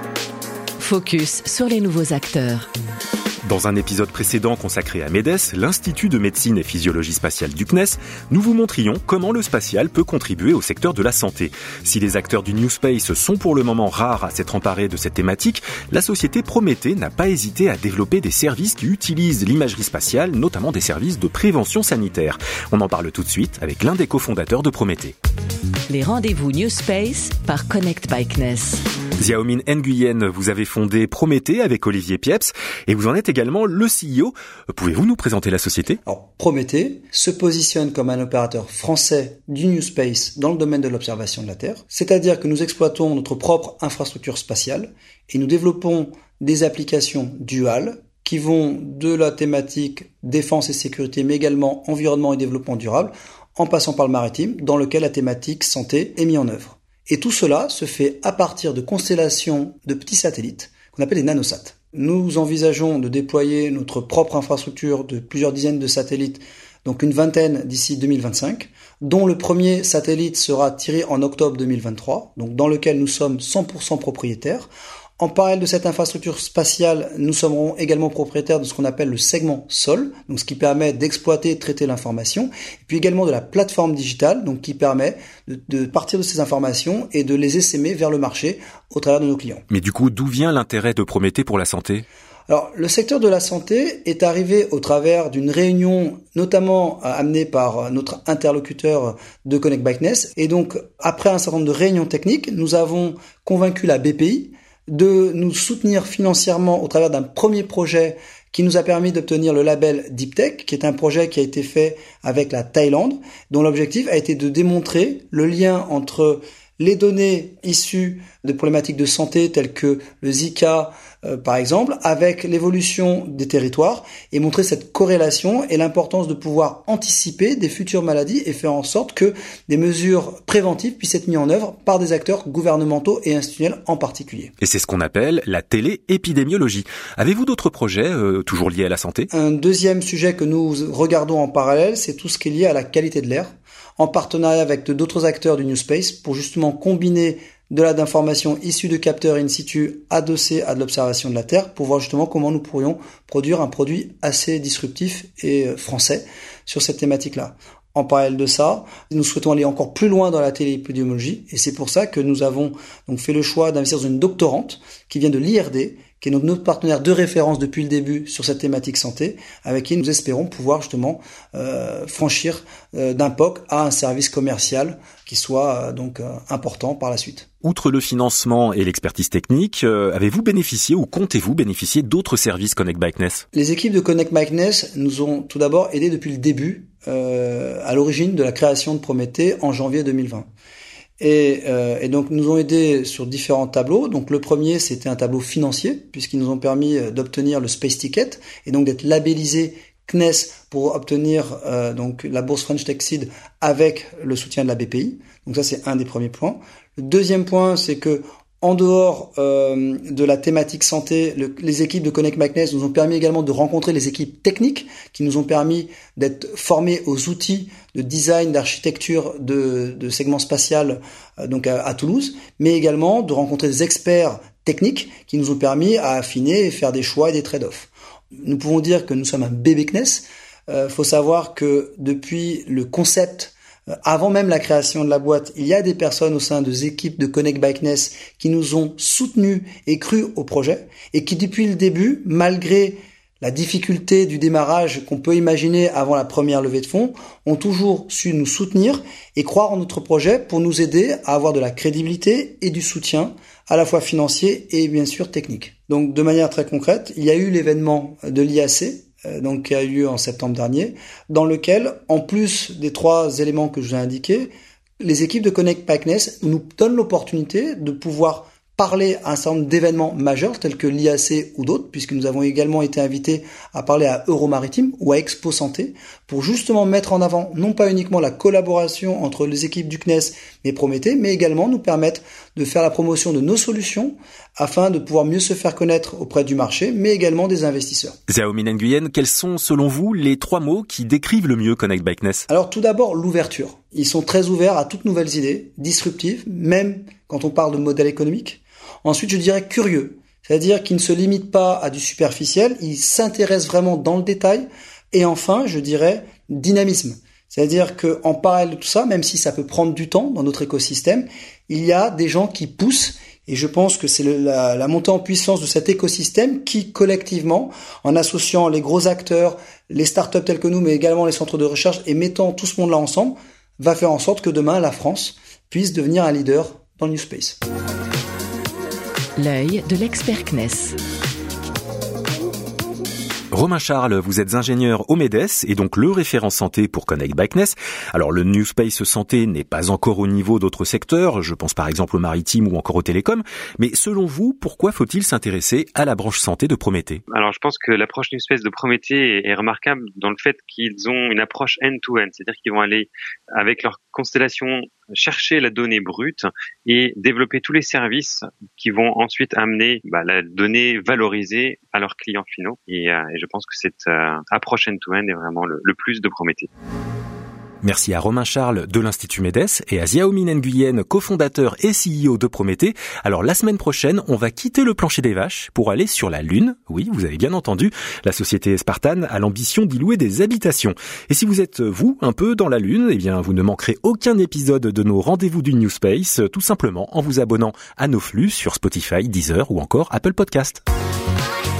Focus sur les nouveaux acteurs. Dans un épisode précédent consacré à MEDES, l'Institut de médecine et physiologie spatiale du CNES, nous vous montrions comment le spatial peut contribuer au secteur de la santé. Si les acteurs du New Space sont pour le moment rares à s'être emparés de cette thématique, la société Prométhée n'a pas hésité à développer des services qui utilisent l'imagerie spatiale, notamment des services de prévention sanitaire. On en parle tout de suite avec l'un des cofondateurs de Prométhée. Les rendez-vous New Space par Connect Bikeness. Xiaomin Nguyen, vous avez fondé Prométhée avec Olivier Pieps et vous en êtes également le CEO. Pouvez-vous nous présenter la société? Alors, Prométhée se positionne comme un opérateur français du New Space dans le domaine de l'observation de la Terre, c'est-à-dire que nous exploitons notre propre infrastructure spatiale et nous développons des applications duales qui vont de la thématique défense et sécurité, mais également environnement et développement durable, en passant par le maritime, dans lequel la thématique santé est mise en œuvre. Et tout cela se fait à partir de constellations de petits satellites qu'on appelle les nanosats. Nous envisageons de déployer notre propre infrastructure de plusieurs dizaines de satellites, donc une vingtaine d'ici 2025, dont le premier satellite sera tiré en octobre 2023, donc dans lequel nous sommes 100% propriétaires, en parallèle de cette infrastructure spatiale, nous serons également propriétaires de ce qu'on appelle le segment sol, donc ce qui permet d'exploiter et traiter l'information, et puis également de la plateforme digitale, donc qui permet de, de, partir de ces informations et de les essaimer vers le marché au travers de nos clients. Mais du coup, d'où vient l'intérêt de Prométhée pour la santé? Alors, le secteur de la santé est arrivé au travers d'une réunion notamment amenée par notre interlocuteur de Connect Bikeness. Et donc, après un certain nombre de réunions techniques, nous avons convaincu la BPI de nous soutenir financièrement au travers d'un premier projet qui nous a permis d'obtenir le label Deep Tech, qui est un projet qui a été fait avec la Thaïlande, dont l'objectif a été de démontrer le lien entre les données issues de problématiques de santé telles que le Zika, euh, par exemple, avec l'évolution des territoires et montrer cette corrélation et l'importance de pouvoir anticiper des futures maladies et faire en sorte que des mesures préventives puissent être mises en œuvre par des acteurs gouvernementaux et institutionnels en particulier. Et c'est ce qu'on appelle la téléépidémiologie. Avez-vous d'autres projets euh, toujours liés à la santé? Un deuxième sujet que nous regardons en parallèle, c'est tout ce qui est lié à la qualité de l'air en partenariat avec d'autres acteurs du New Space pour justement combiner de la d'informations issues de capteurs in situ adossés à de l'observation de la Terre pour voir justement comment nous pourrions produire un produit assez disruptif et euh, français sur cette thématique-là. En parallèle de ça, nous souhaitons aller encore plus loin dans la téléépidémiologie et c'est pour ça que nous avons donc fait le choix d'investir dans une doctorante qui vient de l'IRD qui est notre partenaire de référence depuis le début sur cette thématique santé, avec qui nous espérons pouvoir justement euh, franchir euh, d'un POC à un service commercial qui soit euh, donc important par la suite. Outre le financement et l'expertise technique, avez-vous bénéficié ou comptez-vous bénéficier d'autres services Connect Bikeness Les équipes de Connect Bikeness nous ont tout d'abord aidés depuis le début, à l'origine de la création de Prométhée en janvier 2020. Et, euh, et, donc nous ont aidé sur différents tableaux. Donc le premier c'était un tableau financier puisqu'ils nous ont permis euh, d'obtenir le Space Ticket et donc d'être labellisé CNES pour obtenir euh, donc la bourse French Tech Seed avec le soutien de la BPI. Donc ça c'est un des premiers points. Le deuxième point c'est que en dehors euh, de la thématique santé, le, les équipes de Connect Magnus nous ont permis également de rencontrer les équipes techniques qui nous ont permis d'être formés aux outils de design, d'architecture de, de segments spatial euh, donc à, Toulouse, mais également de rencontrer des experts techniques qui nous ont permis à affiner et faire des choix et des trade-offs. Nous pouvons dire que nous sommes un bébé CNES. Euh, faut savoir que depuis le concept avant même la création de la boîte, il y a des personnes au sein des équipes de Connect Bikeness qui nous ont soutenus et cru au projet et qui depuis le début, malgré la difficulté du démarrage qu'on peut imaginer avant la première levée de fonds, ont toujours su nous soutenir et croire en notre projet pour nous aider à avoir de la crédibilité et du soutien à la fois financier et bien sûr technique. Donc de manière très concrète, il y a eu l'événement de l'IAC euh, donc qui a eu lieu en septembre dernier, dans lequel, en plus des trois éléments que je vous ai indiqués, les équipes de Connect Packness nous donnent l'opportunité de pouvoir parler à un certain nombre d'événements majeurs tels que l'IAC ou d'autres, puisque nous avons également été invités à parler à Euromaritime ou à Expo Santé, pour justement mettre en avant non pas uniquement la collaboration entre les équipes du CNES et Prométhée, mais également nous permettre de faire la promotion de nos solutions afin de pouvoir mieux se faire connaître auprès du marché, mais également des investisseurs. Xiaomi Nguyen, quels sont selon vous les trois mots qui décrivent le mieux Connect Bikeness Alors tout d'abord l'ouverture. ils sont très ouverts à toutes nouvelles idées, disruptives, même quand on parle de modèle économique. Ensuite, je dirais curieux, c'est-à-dire qu'ils ne se limitent pas à du superficiel, ils s'intéressent vraiment dans le détail. Et enfin, je dirais dynamisme. C'est-à-dire qu'en parallèle de tout ça, même si ça peut prendre du temps dans notre écosystème, il y a des gens qui poussent et je pense que c'est la, la, montée en puissance de cet écosystème qui, collectivement, en associant les gros acteurs, les startups tels que nous, mais également les centres de recherche, et mettant tout ce monde-là ensemble, va faire en sorte que demain, la France puisse devenir un leader dans le New Space. L'œil de l'expert CNES. Romain Charles, vous êtes ingénieur au MEDES et donc le référent santé pour Connect Backness. Alors le New Space Santé n'est pas encore au niveau d'autres secteurs, je pense par exemple au maritime ou encore au télécom, mais selon vous, pourquoi faut-il s'intéresser à la branche santé de Prométhée? Alors je pense que l'approche New Space de Prométhée est remarquable dans le fait qu'ils ont une approche end-to-end, c'est-à-dire qu'ils vont aller avec leur constellation chercher la donnée brute et développer tous les services qui vont ensuite amener bah, la donnée valorisée à leurs clients finaux. Et, euh, et je pense que cette euh, approche end-to-end est vraiment le, le plus de Prométhée. Merci à Romain Charles de l'Institut MEDES et à Xiaomi Nguyen, cofondateur et CEO de Prométhée. Alors la semaine prochaine, on va quitter le plancher des vaches pour aller sur la Lune. Oui, vous avez bien entendu, la société Spartan a l'ambition d'y louer des habitations. Et si vous êtes, vous, un peu dans la Lune, eh bien vous ne manquerez aucun épisode de nos rendez-vous du New Space, tout simplement en vous abonnant à nos flux sur Spotify, Deezer ou encore Apple Podcast.